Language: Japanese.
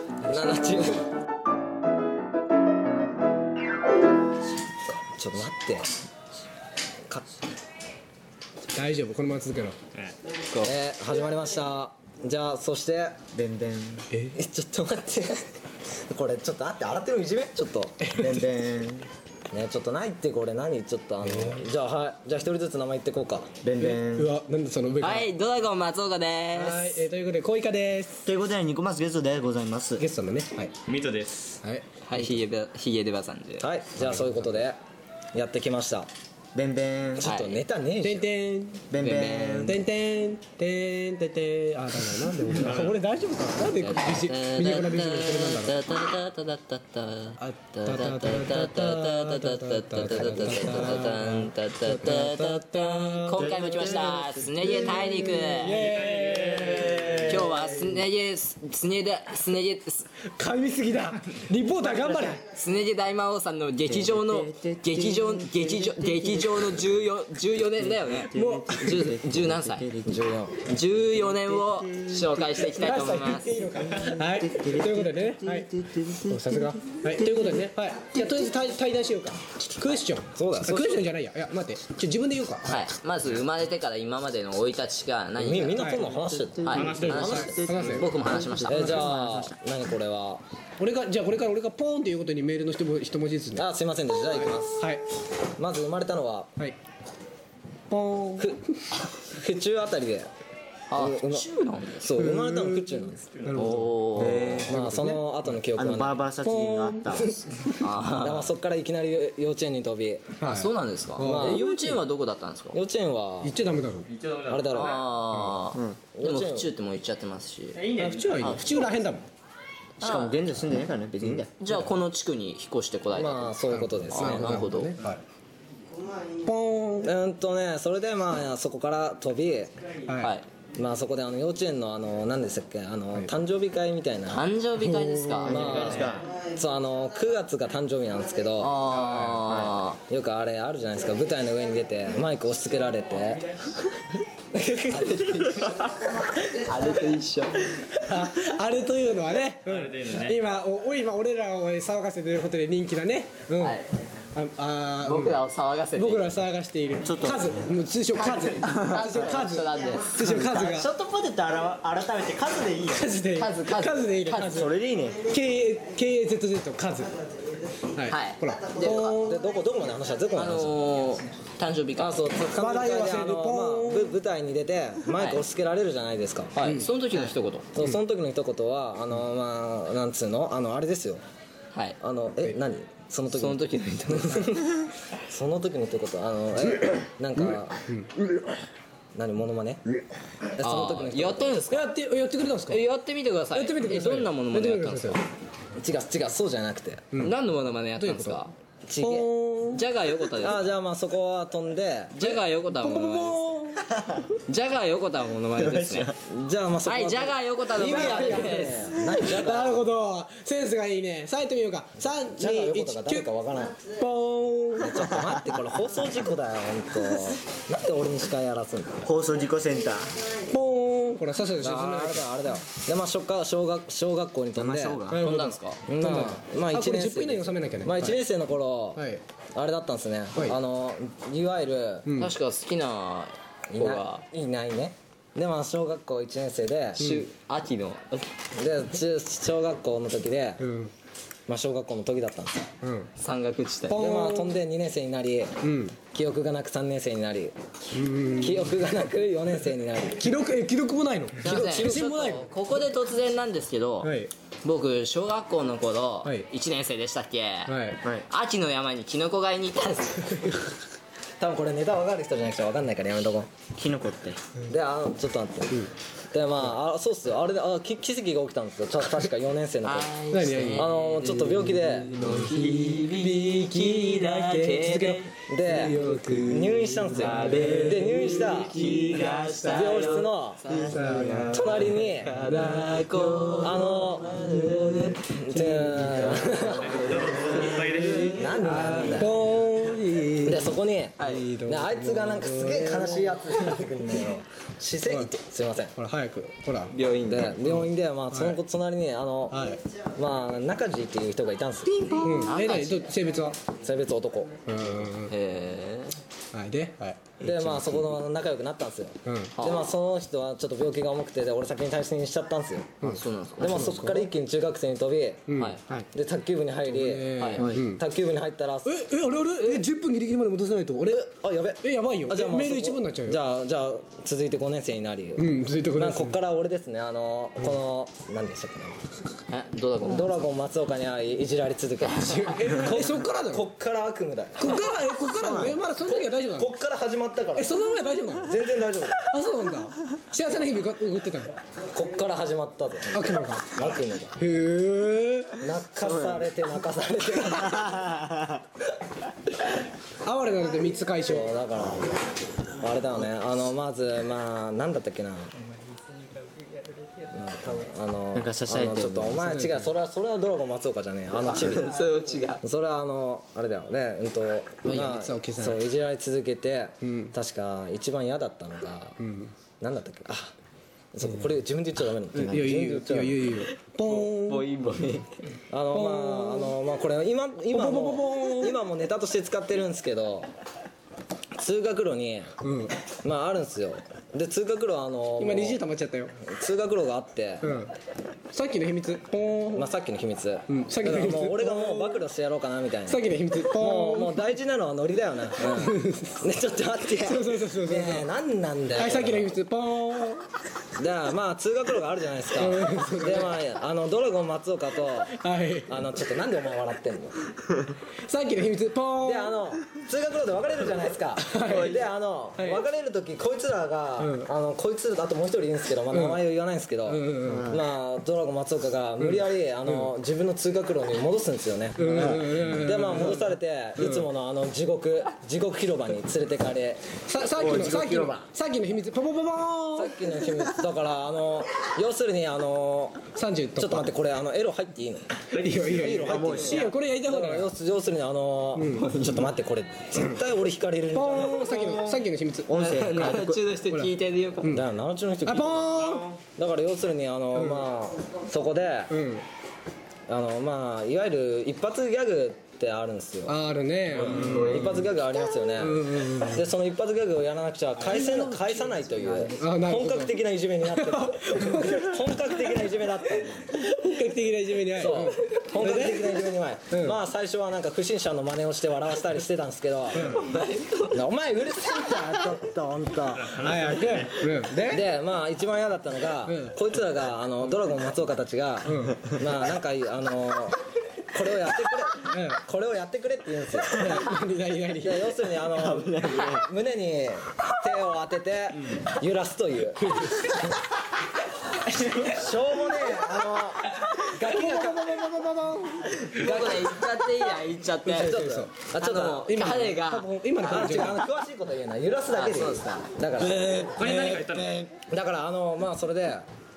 7チームちょっと待ってか大丈夫このまま続けろえー、始まりましたじゃあそしてでんでんえちょっと待ってこれちょっと待って洗ってるのいじめちょっとでんでんねちょっとないってこれ何ちょっとあの、じゃあはいじゃあ一人ずつ名前言ってこうかでんでうわなんだその上からはい、ドラゴン松岡ではーい、えーということで小イカですということでニコマスゲストでございますゲストのねはいミトです。はいす。はい、ヒゲでヒゲでばさんで。はいじゃあそういうことでやってきましたベンベンちょっとネタねえじゃんてんてんベンベンてんてんてんてんてんあだからなんで俺俺大丈夫かなんでビジミニコラビジネスそれなんだろう今回も来ましたスネ毛大陸今日はスネ毛スネ毛スネ毛噛みすぎだリポーター頑張れスネ毛大魔王さんの劇場の劇場劇場劇場の14 14年だよねもう10 10何歳14 14年を紹介していきたいと思いますいいのかはいということでねはいおさすがはいということでねはいじゃあとりあえず対対談しようかクエスチョンそうだあクエスチョンじゃないやいや待ってちょ自分で言うかはい、まず生まれてから今までの生い立ちが何みみんかなこんなの話してた、はい、話してる話話してせよ僕も話しましたえじゃあ何これは俺がじゃあこれから俺がポーンっていうことにメールの一文一文字ずつねあすいませんでしたじゃあいきますはいまず生まれたのははいポーン府中あたりであうま中なんですそう生まれたの府中なんですなるほおーまあその後の記あ憶のはなバいーバー殺人があっただからまあそこからいきなり幼稚園に飛びどはあいそうなんですか、はいえ幼稚園はどこだったんですか幼稚園は言っちゃダメだろあれだろああ、でも幼稚園府中ってもう行っちゃってますしいいね府。中はいいよ府中らへんだもんしかも現在住んでないからね別にいいんだよじゃあこの地区に引っ越してこられた、まあそういうことですねなるほど、ポーンうんとねそれでまあそこから飛びはいはいまあそこであの幼稚園のあの何でしたっけあの誕生日会みたいな誕生日会ですか、まあそうあの9月が誕生日なんですけどあよくあれあるじゃないですか舞台の上に出てマイク押し付けられてああれと一緒あ あれというのはねうんれというのね今おお今俺らを騒がせてることで人気だねうんはいああーうん僕らを騒がせて僕らを騒がしているょっと数もう通称数あそう数そうなんです通称数がショートポテトあら改めて数でいいよ数でいい数数数でいいね数数それでいいね K- KAZZ 数はい、はいほらでポーンでどこどこまで話したどこまあで話したのー、誕生日会あそう話題を忘れるあのまあポーンぶ舞台に出てマイク押し付けられるじゃないですか、はい、その時の一言そうその時の一言はあのまあなんつうのあのあれですよはいあのえ何その時その時の一言 その時の一言あのえなんか何モノマネえその時の一言やってるんですかやってやってくれたんですかえやってみてくださいやってみてくださいえどんなものまでやったんですかやって違う違うそうじゃなくて何のものまねやったんですかちげジャガー横田ですあじゃあまあそこは飛んでジャガー横田はものまねですジャガー横田はものまねですねじゃあまあそこはいジャガー横田のものまねです何ジャガなるほどセンスがいいねさあやってみようか3ジャガー横2田が1誰9かわからないポーンちょっと待ってこれ放送事故だよ本当。なんで俺に司会やらすんだ放送事故センターポーンほらさっさと進めあなあれだよあれだよでまあ小学小学小学校に飛んでそうがい飛んだんですかまあまああ1これ年10分以内に収生めなきゃねまあ1年生の頃はいあれだったんですねはいあのいわゆる確か好きない子ながいいないねでまあ小学校1年生で中秋の で中小学校の時でうんまあ小学校の時だったんですようん山岳地帯ポでまあーン飛んで2年生になりうん記憶がなく3年生になり記憶がなく4年生になり記録え記録もないのすいません記録もないのここで突然なんですけどはい僕小学校の頃はい1年生でしたっけはいはい秋の山にキノコ狩りに行ったんですよ多分これネタ分かる人じゃなくて分かんないからやめとこキノコってうであのちょっと待って、でまああそうっすよあれであき奇跡が起きたんですよちょ確か4年生の頃何あのちょっと病気で響きだけでで入院したんですよで入院した病室の隣にあのでなんだポーンでそここに、はいねあいつがなんかすげえ悲しいやつになってくんだ よ姿勢痛いすいませんほら早くほら病院で病院でまあその子隣にあの、はいまあ中地っていう人がいたんですようんえ何ど性別は性別男うんうんえうんはいではいでまあそこの仲良くなったんですよ、うんでまあその人はちょっと病気が重くてで俺先に退院しちゃったんですよ、ー、そうなんですかでまあそこから一気に中学生に飛び、うんはいはいで卓球部に入り、えーはいうん卓球部に入ったらええあれあれえ10分ギリギリまで戻さないと俺あやべえやばいよあじゃあまあメールそこ一部になっちゃうよじゃあじゃあ続いて5年生になり、うん続いてくれなんかこっから俺ですねあのこの何でしたっけねえどうだドラゴン松岡に会いいじられ続けえこそっからだよこっから悪夢だよこっからえこっからなのえまだその時は大丈夫なのこっから始まったからえその前は大丈夫なの全然大丈夫あそうなんだ幸せな日々が送ってたのこっから始まったぞあ来るのか悪夢だへえ泣かされて泣かされて泣かさ哀れなので3つ解消れてだからあれだよねあのまずまあ何だったっけなあのなんか支えてるあのちょっとお前違うそれはそれはドラゴン松岡じゃねえあのチビろうそれは違うそれはあのあれだよねうんといやまあ熱は消せないそういじられ続けて、確か一番嫌だったのが、何だったっけあそうこれ自分で言っちゃダメなの、いやいやいやいやいやいやポーンボイボイあのまああのまあこれ今今も今もネタとして使ってるんですけど通学路にうんまああるんですよで通学路はあの今20溜まっちゃったよ通学路があって、うんさっきの秘密ポーンまあ、さっきの秘密、うんさっきの秘密だからもう俺がもう暴露してやろうかなみたいなさっきの秘密もポうーンもう大事なのはノリだよな、うん、ねちょっと待ってそうそうそうそうそうねえ何なんだよはいさっきの秘密ポーンだからまあ通学路があるじゃないですかでまああのドラゴン松岡とはいあのちょっとなんでお前笑ってんのさっきの秘密ポでーンあの通学路で別れるじゃないですか、であの、はい別れる時こいつらが、うんあのこいつらとあともう一人いるんですけど、まあ、名前を言わないんですけど、んうんまあドラゴン松岡が無理やり、あの自分の通学路に戻すんですよね、でまあ戻されて、いつものあの地獄地獄広場に連れてかれささっきのさっきのさっきの秘密ポポポポさっーンきの秘密だからあの要するにあの30ちょっと待ってこれあのエロ入っていいのいいよいいよいいよ入っていいのいいよこれやりたいだ方かだらよ要す要するにあのちょっと待ってこれ絶対俺惹かれるんじゃないポーンさっきのさっきの秘密音声変わって中中の人聞いてるよだから奈良中の人聞あいてポーンだから要するにあの、まあそこで、うんあのまあいわゆる一発ギャグってあるんですよあるね一発ギャグありますよね、でその一発ギャグをやらなくちゃ返せな返さないというあなるほど本格的ないじめにな ってる本格的ないじめだった本格的ないじめに遭いそう本格的ないじめに前、まあ最初はなんか不審者の真似をして笑わせたりしてたんですけど、お前うるせえんだよちょっと本当。早くうんででまあ一番嫌だったのが、うんこいつらがあのドラゴン松岡たちが、まあなんかあのこれをやってくれ、うんこれをやってくれって言うんですよ何何何で要するにあの胸に手を当てて揺らすと いう、しょうもねえあのガキがかだから言っちゃっていいや言っちゃってちょっそうとあちょっと今彼が今のあ感違じうあの詳しいこと言うな揺らすだけでいいあそうですかだからこれ何か言ったのだからあのまあそれで